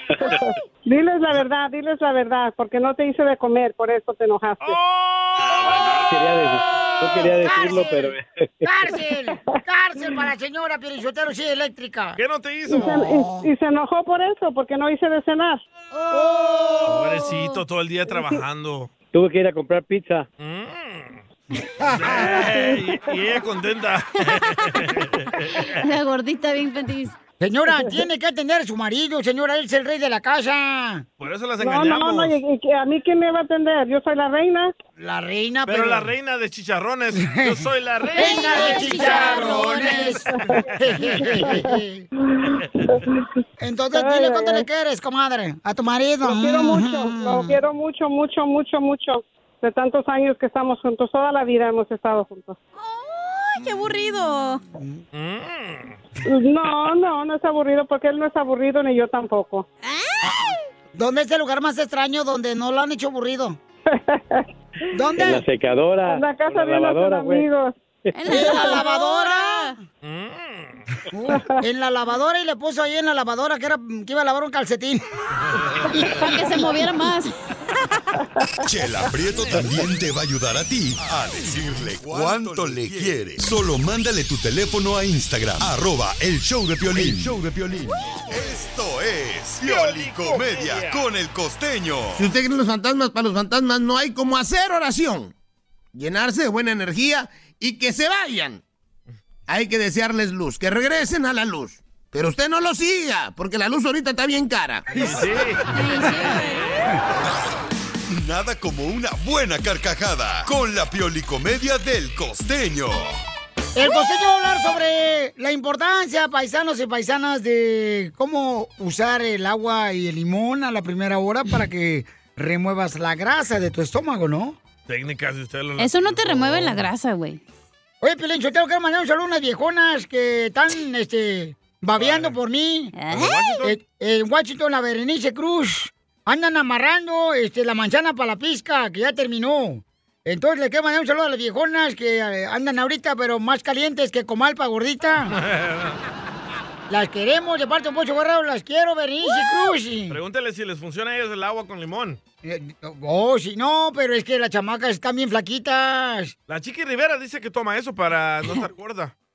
Diles la verdad, diles la verdad, porque no te hice de comer, por eso te enojaste. Oh. Quería decir- no quería decirlo, pero... ¡Cárcel! ¡Cárcel! ¡Cárcel para la señora Pierichotero, sí, eléctrica! ¿Qué no te hizo? Y se, y- y se enojó por eso, porque no hice de cenar. Oh. Pobrecito, todo el día trabajando. Tuve que ir a comprar pizza. Ey, y ella contenta. La gordita bien feliz. Señora, tiene que atender a su marido, señora, él es el rey de la casa. Por eso las No, engañamos. no, no, y, y que a mí quién me va a atender, yo soy la reina. La reina, pero... Pero la reina de chicharrones. Yo soy la reina. ¡Reina de chicharrones! Entonces, Ay, dile ay, cuánto ay. le quieres, comadre, a tu marido. Mm. Lo quiero mucho, lo quiero mucho, mucho, mucho, mucho. De tantos años que estamos juntos, toda la vida hemos estado juntos. ¡Ay, qué aburrido! No, no, no es aburrido, porque él no es aburrido ni yo tampoco. ¿Dónde es el lugar más extraño donde no lo han hecho aburrido? En la ¿Dónde? secadora. En la en casa de unos lavadora, güey. amigos. En ¡En la lavadora! Uh, en la lavadora y le puso ahí en la lavadora que era que iba a lavar un calcetín. Para que se moviera más. Chela Prieto también te va a ayudar a ti a decirle cuánto le quiere. Solo mándale tu teléfono a Instagram, arroba el show de Piolín. Esto es Piolicomedia con el costeño. Si usted cree en los fantasmas, para los fantasmas no hay como hacer oración. Llenarse de buena energía y que se vayan. Hay que desearles luz, que regresen a la luz. Pero usted no lo siga, porque la luz ahorita está bien cara. Nada como una buena carcajada con la Piolicomedia del costeño. El costeño va a hablar sobre la importancia, paisanos y paisanas, de cómo usar el agua y el limón a la primera hora para que remuevas la grasa de tu estómago, ¿no? Técnicas de usted. lo- Eso no te remueve la grasa, güey. Oye, Pilín, yo tengo que mandar un saludo a unas viejonas que están, este, babeando por mí. Eh, En Washington, la Berenice Cruz. Andan amarrando, este, la manzana para la pizca, que ya terminó. Entonces le quiero mandar un saludo a las viejonas que eh, andan ahorita, pero más calientes que comalpa gordita. Las queremos, de parte de Pocho Guerrero, las quiero, Berenice Cruz. Y- Pregúntale si les funciona a ellos el agua con limón. eh, oh, sí, no, pero es que las chamacas están bien flaquitas. La Chiqui Rivera dice que toma eso para no estar gorda.